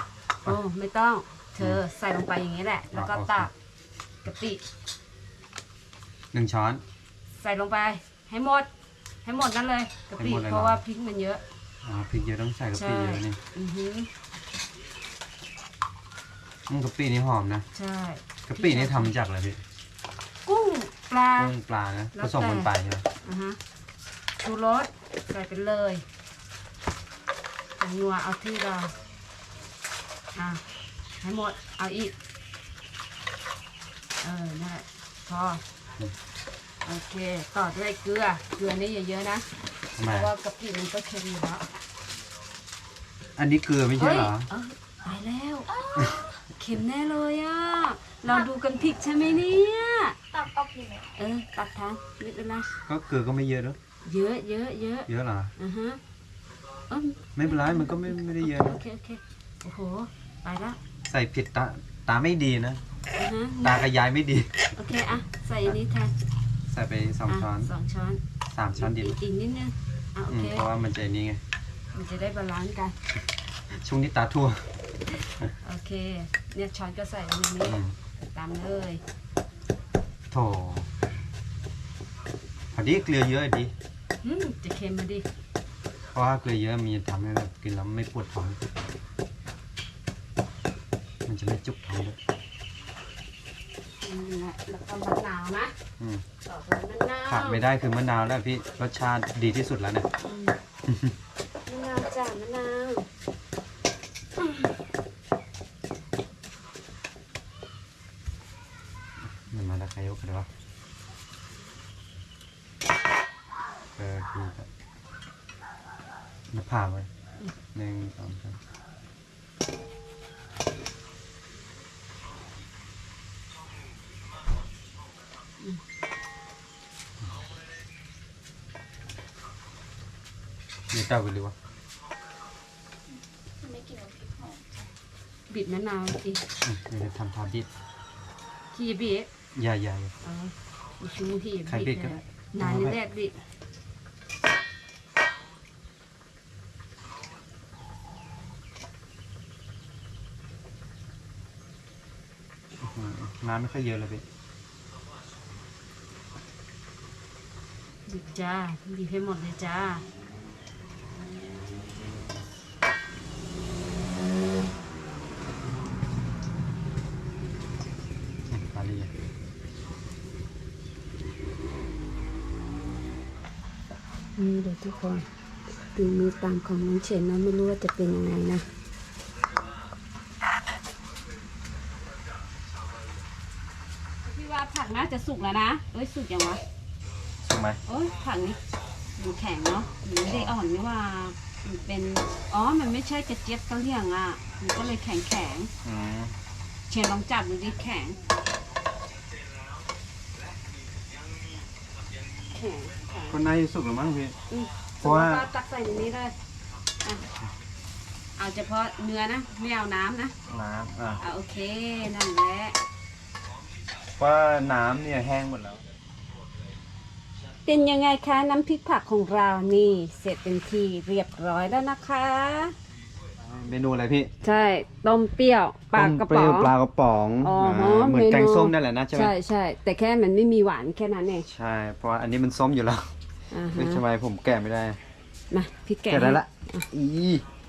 โอ้ไม่ต้อง เธอใส่ลงไปอย่างนี้แหละ แล้วก็โอเค ตักกะปิ หนึ่งช้อน ใส่ลงไปให้หมด ให้หมดนั่นเลยกะปิให้หมดเลยเหรอ เพราะว่าพริกมันเยอะ อ๋อพริกเยอะต้องใส่กะปิเยอะนี่อือหืออืมกะปินี่หอมนะใช่ กะปินี่ทำจากอะไรพี่กุ้งปลา กุ้งปลานะแล้ผวแต่สมกันไปใช่ไหมอ่าฮะชูรสใส่ไปเลยผงนัวเอาที่เราอะให้หมดเอาอีก เออนั่นแหละพอ โอเค ต่อด้วยเกลือ เกลือนี่เยอะๆนะทำไมเพราะว่ากะปิมันก็เค็มอยู่แล้วอันนี้เกลือไม่ใช่เหรอ เอ้ยตายแล้ว เค็มแน่เลยอะ เราดูกันผิดใช่ไหมเนี่ย ตักเอากินไหมเออตัดทางนิดนึงนะก็เกลือก็ไม่เยอะเนอะเยอะเยอะเยอะเยอะเหรออ่าฮะเออไม่เป็นไรมันก็ไม่ไม่ได้เยอะโอนะเคโอเคโอ้โห ไปละใส่ผิดตาตาไม่ดีนะอ่าฮะ ตากับยายไม่ดี โอเค อะ ใส่อันนี้แทนใส่ไปสองอะช้อนสองช้อนสามช้อนดีไหมกอีกนิดนึงอะโออืมเคเพราะว่ามันจะนี่ไงมันจะได้บาลานซ์กันช่วงนี้ตาทั่วโอเค เนี่ยช้อนก็ใส่ไว้ในนี้อืมตามเลยโถพอดีเกลือเยอะดีอืมจะเค็มมาดิเพราะว่าเกลือเยอะมันจะทำให้แบบกินแล้วไม่ปวดท้องมันจะไม่จุกท้องด้วย นี่แหละแล้วก็มะนาวนะอืม ต่อด้วยมะนาวขาดไม่ได้คือมะนาวแล้วพี่รสชาติดีที่สุดแล้วเนี่ย อืมมะนาวจ้ะมะนาวมันมาแล้วใครยกกันวะเออดีครับมาผ่าไว้หนึ่งสองสาม เจ้าไปเลยวะไม่กินน้ำพริกหอมบีบมะนาวอีกอืมเดี๋ยวทำทาดิดที่บีบใหญ่ๆเออมีชูที่ใครบีบก็เลยนานนี่แหละบีบอืมน้ำไม่ค่อยเยอะเลยพี่บีบจ้าบีบให้หมดเลยจ้า อืมปลาเลีย นี่เดี๋ยวทุกคนดูมือตามของน้องเชนนะไม่รู้ว่าจะเป็นยังไงนะพี่ว่าผักน่าจะสุกแล้วนะเอ้ยสุกยังวะถูกไหมโอ้ยผักนี่มันแข็งเนาะมันไม่ได้อ่อนนี่ว่ามันเป็นอ๋อมันไม่ใช่กระเจี๊ยบกะเหรี่ยงอะมันก็เลยแข็งแข็งอืมๆเชนลองจับดูดิแข็งแข็งแข็ง คนน่าจะสุกหรือมั้งพี่อืมเพราะว่า สมมุติตักใส่ในนี้เลยอะเอาเฉพาะเนื้อนะ ไม่เอาน้ำนะน้ำอะอะโอเค นั่นแหละว่าน้ำเนี่ยแห้งหมดแล้ว เป็นยังไงคะน้ำพริกผักของเรานี่ เสร็จเป็นทีเรียบร้อยแล้วนะคะ เมนูอะไรพี่ใช่ต้มเปรี้ยวปลากระต้มเปรี้ป๋ยอวงปลากระป๋องอ๋ออ่าเหมือนเมนูแกงส้มนั่นแหละนะใช่ไหมใช่ใช่แต่แค่มันไม่มีหวานแค่นั้นเองใช่เพราะว่าอันนี้มันส้มอยู่แล้วอ่าเฮ้ยฮะทำไมผมแกะไม่ได้มาพี่แกะแกะได้ละอี